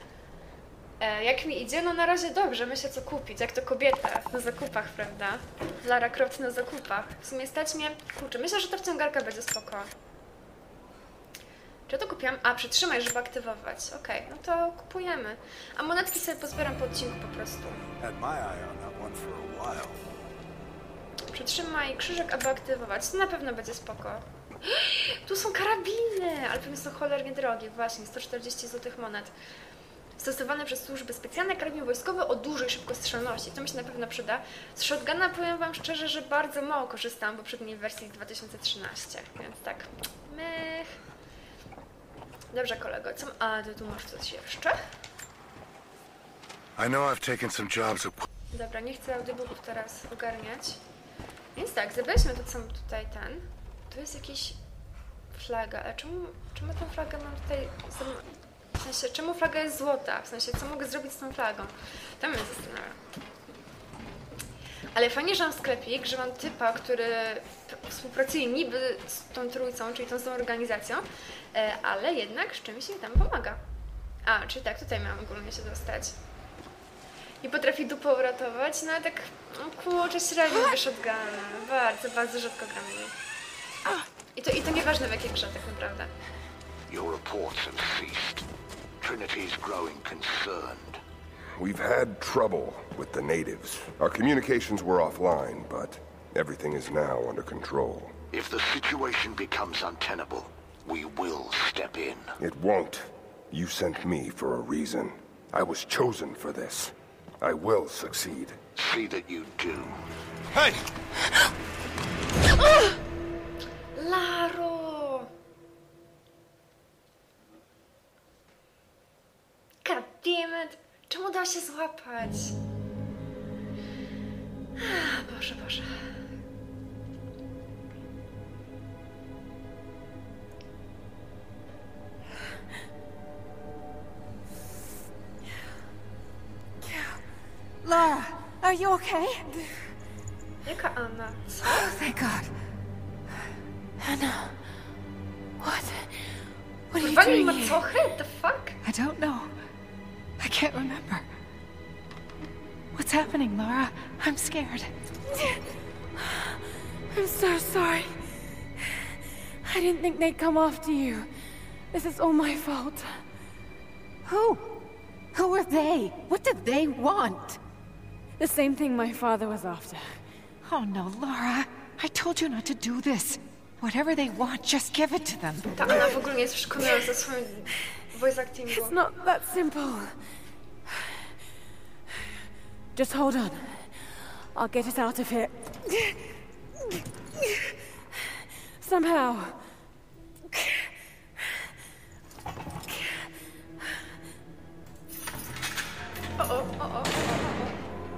E, jak mi idzie? No na razie dobrze, myślę co kupić, jak to kobieta na zakupach, prawda? Lara Croft na zakupach. W sumie stać mnie, kurczę, myślę, że ta wciągarka będzie spoko. Czy to kupiłam? A, przytrzymaj, żeby aktywować. Okej, no to kupujemy. A monetki sobie pozbieram po odcinku po prostu. Przytrzymaj krzyżyk, aby aktywować. To na pewno będzie spoko. Tu są karabiny, ale pewnie są cholernie drogie. Właśnie, 140 zł monet. Stosowane przez służby specjalne karabin wojskowy o dużej szybkostrzelności. To mi się na pewno przyda. Z shotguna powiem Wam szczerze, że bardzo mało korzystałam w poprzedniej wersji z 2013, więc tak, mech. Dobrze, kolego, co... A, ty tu masz coś jeszcze? I know I've taken some jobs at Dobra, nie chcę audiobooków teraz ogarniać. Więc tak, zebraliśmy to, co tutaj ten. Tu jest jakiś flaga, ale czemu, czemu tę flagę mam tutaj... W sensie, czemu flaga jest złota? W sensie, co mogę zrobić z tą flagą? To mnie zastanawia. Ale fajnie, że mam sklepik, że mam typa, który współpracuje niby z tą trójcą, czyli tą samą organizacją, e, ale jednak z czymś mi tam pomaga. A, czyli tak, tutaj miałam ogólnie się dostać i potrafi dupę uratować, no ale tak no, kurczę średnio wyszedł Bardzo, bardzo rzadko gram niej. I to, I to nieważne w jakiej grze tak naprawdę. Your reports have ceased. Trinity is growing concerned. We've had trouble with the natives. Our communications were offline, but everything is now under control. If the situation becomes untenable, we will step in. It won't. You sent me for a reason. I was chosen for this. I will succeed. See that you do. Hey! Laro! God damn it! Czemu dała się złapać? Ah, Boże, Boże. Lara, are you okay? Jaka Anna? Co? Thank God. Anna. What? What are you doing here? The fuck? I don't know. I can't remember. What's happening, Laura? I'm scared. I'm so sorry. I didn't think they'd come after you. This is all my fault. Who? Who are they? What do they want? The same thing my father was after. Oh no, Laura. I told you not to do this. Whatever they want, just give it to them. Ta Anna w ogóle nie jest przekonająca swoim voice actingu. It's not that simple. Just hold on. I'll get us out of here. Somehow. O, o, o, o.